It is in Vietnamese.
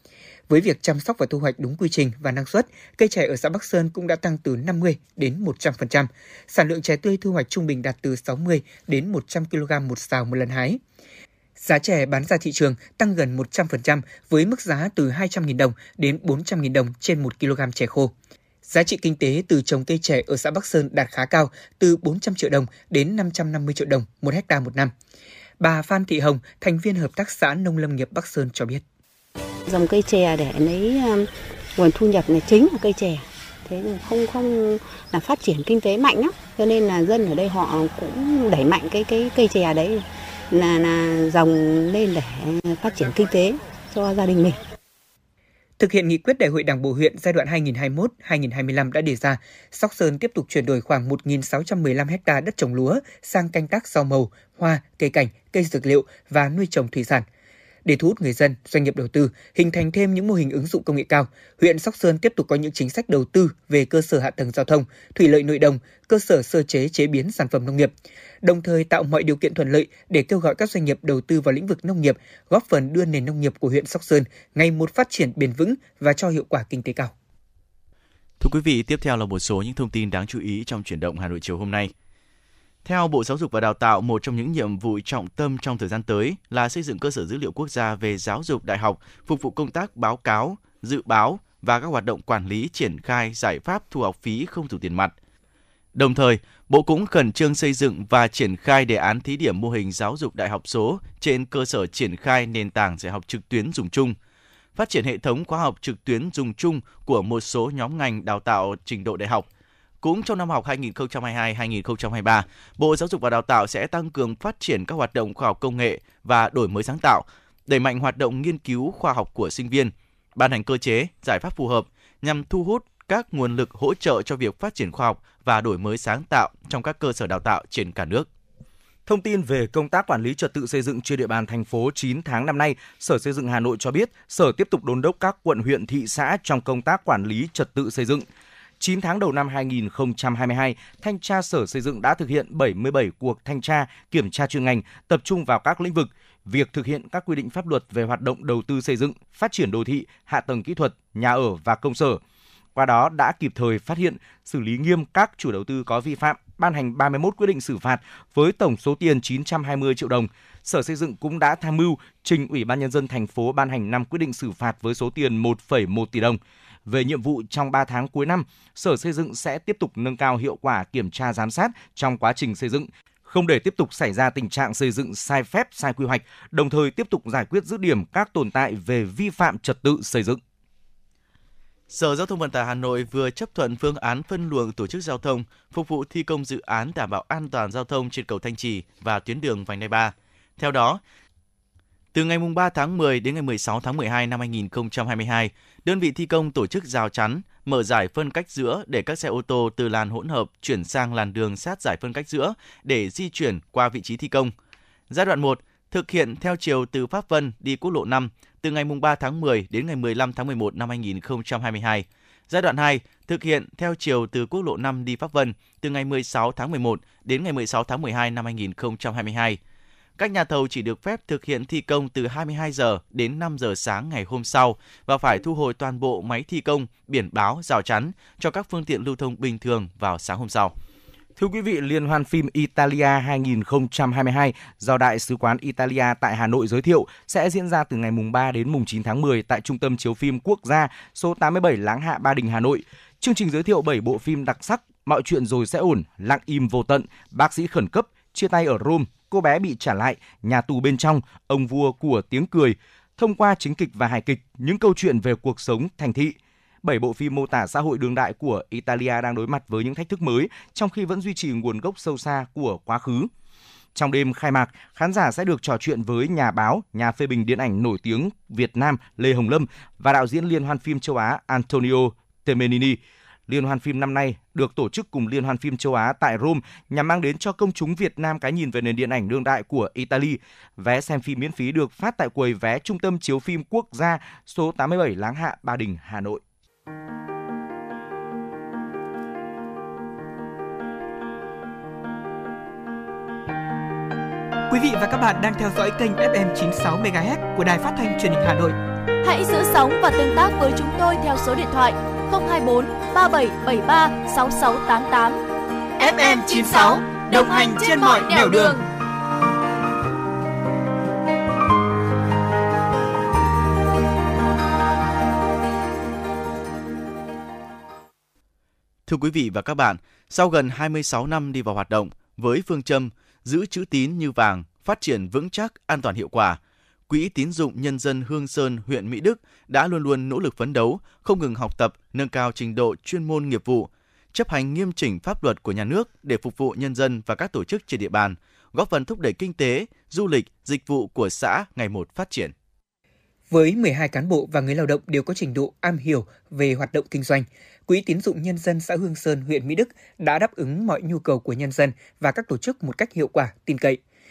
Với việc chăm sóc và thu hoạch đúng quy trình và năng suất, cây chè ở xã Bắc Sơn cũng đã tăng từ 50 đến 100%. Sản lượng chè tươi thu hoạch trung bình đạt từ 60 đến 100 kg một xào một lần hái. Giá chè bán ra thị trường tăng gần 100% với mức giá từ 200.000 đồng đến 400.000 đồng trên 1 kg chè khô. Giá trị kinh tế từ trồng cây chè ở xã Bắc Sơn đạt khá cao, từ 400 triệu đồng đến 550 triệu đồng một hecta một năm. Bà Phan Thị Hồng, thành viên Hợp tác xã Nông Lâm nghiệp Bắc Sơn cho biết. Dòng cây chè để lấy um, nguồn thu nhập này chính là cây chè. Thế nên không không là phát triển kinh tế mạnh lắm. Cho nên là dân ở đây họ cũng đẩy mạnh cái cái cây chè đấy là là dòng lên để phát triển kinh tế cho gia đình mình. Thực hiện nghị quyết Đại hội Đảng bộ huyện giai đoạn 2021-2025 đã đề ra, Sóc Sơn tiếp tục chuyển đổi khoảng 1.615 ha đất trồng lúa sang canh tác rau màu, hoa, cây cảnh, cây dược liệu và nuôi trồng thủy sản. Để thu hút người dân, doanh nghiệp đầu tư, hình thành thêm những mô hình ứng dụng công nghệ cao, huyện Sóc Sơn tiếp tục có những chính sách đầu tư về cơ sở hạ tầng giao thông, thủy lợi nội đồng, cơ sở sơ chế chế biến sản phẩm nông nghiệp, đồng thời tạo mọi điều kiện thuận lợi để kêu gọi các doanh nghiệp đầu tư vào lĩnh vực nông nghiệp, góp phần đưa nền nông nghiệp của huyện Sóc Sơn ngày một phát triển bền vững và cho hiệu quả kinh tế cao. Thưa quý vị, tiếp theo là một số những thông tin đáng chú ý trong chuyển động Hà Nội chiều hôm nay. Theo Bộ Giáo dục và Đào tạo, một trong những nhiệm vụ trọng tâm trong thời gian tới là xây dựng cơ sở dữ liệu quốc gia về giáo dục đại học, phục vụ công tác báo cáo, dự báo và các hoạt động quản lý triển khai giải pháp thu học phí không dùng tiền mặt. Đồng thời, Bộ cũng khẩn trương xây dựng và triển khai đề án thí điểm mô hình giáo dục đại học số trên cơ sở triển khai nền tảng dạy học trực tuyến dùng chung, phát triển hệ thống khóa học trực tuyến dùng chung của một số nhóm ngành đào tạo trình độ đại học, cũng trong năm học 2022-2023, Bộ Giáo dục và Đào tạo sẽ tăng cường phát triển các hoạt động khoa học công nghệ và đổi mới sáng tạo, đẩy mạnh hoạt động nghiên cứu khoa học của sinh viên, ban hành cơ chế, giải pháp phù hợp nhằm thu hút các nguồn lực hỗ trợ cho việc phát triển khoa học và đổi mới sáng tạo trong các cơ sở đào tạo trên cả nước. Thông tin về công tác quản lý trật tự xây dựng trên địa bàn thành phố 9 tháng năm nay, Sở Xây dựng Hà Nội cho biết, Sở tiếp tục đôn đốc các quận huyện thị xã trong công tác quản lý trật tự xây dựng. 9 tháng đầu năm 2022, Thanh tra Sở Xây dựng đã thực hiện 77 cuộc thanh tra, kiểm tra chuyên ngành, tập trung vào các lĩnh vực việc thực hiện các quy định pháp luật về hoạt động đầu tư xây dựng, phát triển đô thị, hạ tầng kỹ thuật, nhà ở và công sở. Qua đó đã kịp thời phát hiện, xử lý nghiêm các chủ đầu tư có vi phạm, ban hành 31 quyết định xử phạt với tổng số tiền 920 triệu đồng. Sở Xây dựng cũng đã tham mưu trình Ủy ban nhân dân thành phố ban hành 5 quyết định xử phạt với số tiền 1,1 tỷ đồng. Về nhiệm vụ trong 3 tháng cuối năm, Sở Xây dựng sẽ tiếp tục nâng cao hiệu quả kiểm tra giám sát trong quá trình xây dựng, không để tiếp tục xảy ra tình trạng xây dựng sai phép, sai quy hoạch, đồng thời tiếp tục giải quyết dứt điểm các tồn tại về vi phạm trật tự xây dựng. Sở Giao thông Vận tải Hà Nội vừa chấp thuận phương án phân luồng tổ chức giao thông phục vụ thi công dự án đảm bảo an toàn giao thông trên cầu Thanh Trì và tuyến đường vành đai 3. Theo đó, từ ngày 3 tháng 10 đến ngày 16 tháng 12 năm 2022, đơn vị thi công tổ chức rào chắn, mở giải phân cách giữa để các xe ô tô từ làn hỗn hợp chuyển sang làn đường sát giải phân cách giữa để di chuyển qua vị trí thi công. Giai đoạn 1 thực hiện theo chiều từ Pháp Vân đi quốc lộ 5 từ ngày 3 tháng 10 đến ngày 15 tháng 11 năm 2022. Giai đoạn 2 thực hiện theo chiều từ quốc lộ 5 đi Pháp Vân từ ngày 16 tháng 11 đến ngày 16 tháng 12 năm 2022 các nhà thầu chỉ được phép thực hiện thi công từ 22 giờ đến 5 giờ sáng ngày hôm sau và phải thu hồi toàn bộ máy thi công, biển báo, rào chắn cho các phương tiện lưu thông bình thường vào sáng hôm sau. Thưa quý vị, Liên hoan phim Italia 2022 do Đại sứ quán Italia tại Hà Nội giới thiệu sẽ diễn ra từ ngày mùng 3 đến mùng 9 tháng 10 tại Trung tâm Chiếu phim Quốc gia số 87 Láng Hạ Ba Đình, Hà Nội. Chương trình giới thiệu 7 bộ phim đặc sắc Mọi chuyện rồi sẽ ổn, Lặng im vô tận, Bác sĩ khẩn cấp, Chia tay ở Rome, cô bé bị trả lại, nhà tù bên trong, ông vua của tiếng cười. Thông qua chính kịch và hài kịch, những câu chuyện về cuộc sống thành thị, bảy bộ phim mô tả xã hội đương đại của Italia đang đối mặt với những thách thức mới trong khi vẫn duy trì nguồn gốc sâu xa của quá khứ. Trong đêm khai mạc, khán giả sẽ được trò chuyện với nhà báo, nhà phê bình điện ảnh nổi tiếng Việt Nam Lê Hồng Lâm và đạo diễn liên hoan phim châu Á Antonio Temenini. Liên hoan phim năm nay được tổ chức cùng Liên hoan phim châu Á tại Rome nhằm mang đến cho công chúng Việt Nam cái nhìn về nền điện ảnh đương đại của Italy. Vé xem phim miễn phí được phát tại quầy vé Trung tâm chiếu phim quốc gia số 87 Láng Hạ, Ba Đình, Hà Nội. Quý vị và các bạn đang theo dõi kênh FM 96 MHz của Đài Phát thanh Truyền hình Hà Nội. Hãy giữ sóng và tương tác với chúng tôi theo số điện thoại 024 3773 6688. FM 96 đồng hành trên mọi nẻo đường. Thưa quý vị và các bạn, sau gần 26 năm đi vào hoạt động với phương châm giữ chữ tín như vàng, phát triển vững chắc, an toàn hiệu quả, Quỹ tín dụng nhân dân Hương Sơn, huyện Mỹ Đức đã luôn luôn nỗ lực phấn đấu, không ngừng học tập, nâng cao trình độ chuyên môn nghiệp vụ, chấp hành nghiêm chỉnh pháp luật của nhà nước để phục vụ nhân dân và các tổ chức trên địa bàn, góp phần thúc đẩy kinh tế, du lịch, dịch vụ của xã ngày một phát triển. Với 12 cán bộ và người lao động đều có trình độ am hiểu về hoạt động kinh doanh, Quỹ tín dụng nhân dân xã Hương Sơn, huyện Mỹ Đức đã đáp ứng mọi nhu cầu của nhân dân và các tổ chức một cách hiệu quả, tin cậy.